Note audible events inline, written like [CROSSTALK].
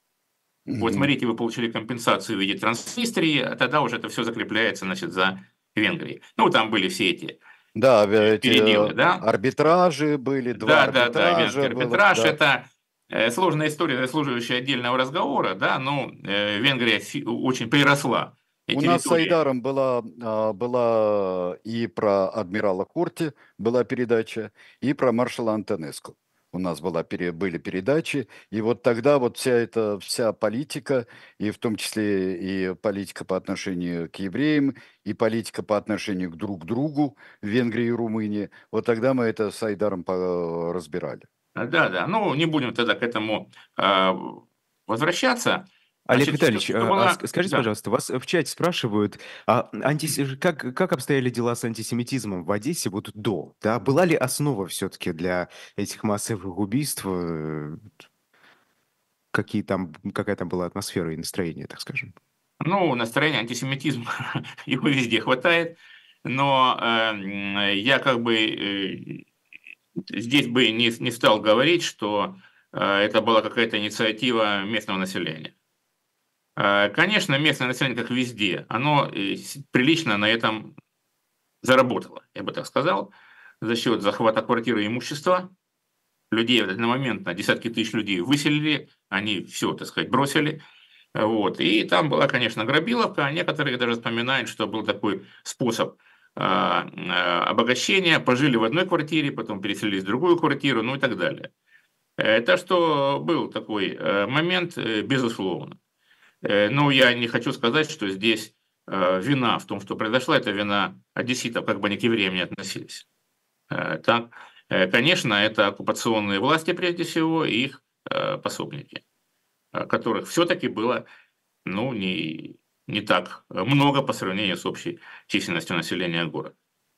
mm-hmm. вот смотрите, вы получили компенсацию в виде Транснистрии, а тогда уже это все закрепляется, значит, за Венгрией. Ну, там были все эти да, эти переделы, да? арбитражи были, два да, арбитража. Да, да, венский арбитраж было, да. это э, сложная история, заслуживающая отдельного разговора, да, но э, Венгрия очень приросла у нас с Айдаром была, а, была и про адмирала Корти была передача, и про маршала Антонеску. У нас была, были передачи, и вот тогда вот вся эта вся политика, и в том числе и политика по отношению к евреям, и политика по отношению к друг другу в Венгрии и Румынии, вот тогда мы это с Айдаром разбирали. Да, да, ну не будем тогда к этому э, возвращаться. Олег Значит, Витальевич, а, была... а скажите, да. пожалуйста, вас в чате спрашивают, а антис... как, как обстояли дела с антисемитизмом в Одессе вот до? Да? Была ли основа все-таки для этих массовых убийств? Э, какие там, какая там была атмосфера и настроение, так скажем? Ну, настроение антисемитизма [LAUGHS] его везде хватает, но э, я как бы э, здесь бы не, не стал говорить, что э, это была какая-то инициатива местного населения. Э, конечно, местное население, как везде, оно э, прилично на этом заработало, я бы так сказал, за счет захвата квартиры и имущества. Людей в этот момент на десятки тысяч людей выселили, они все, так сказать, бросили. Вот. И там была, конечно, грабиловка. А некоторые даже вспоминают, что был такой способ обогащения. Пожили в одной квартире, потом переселились в другую квартиру, ну и так далее. Это что был такой момент, безусловно. Э, ну, я не хочу сказать, что здесь э, вина в том, что произошло, это вина одесситов, как бы они к евреям не относились. Э, так, конечно, это оккупационные власти прежде всего и их пособники, которых все-таки было ну, не, не так много по сравнению с общей численностью населения города.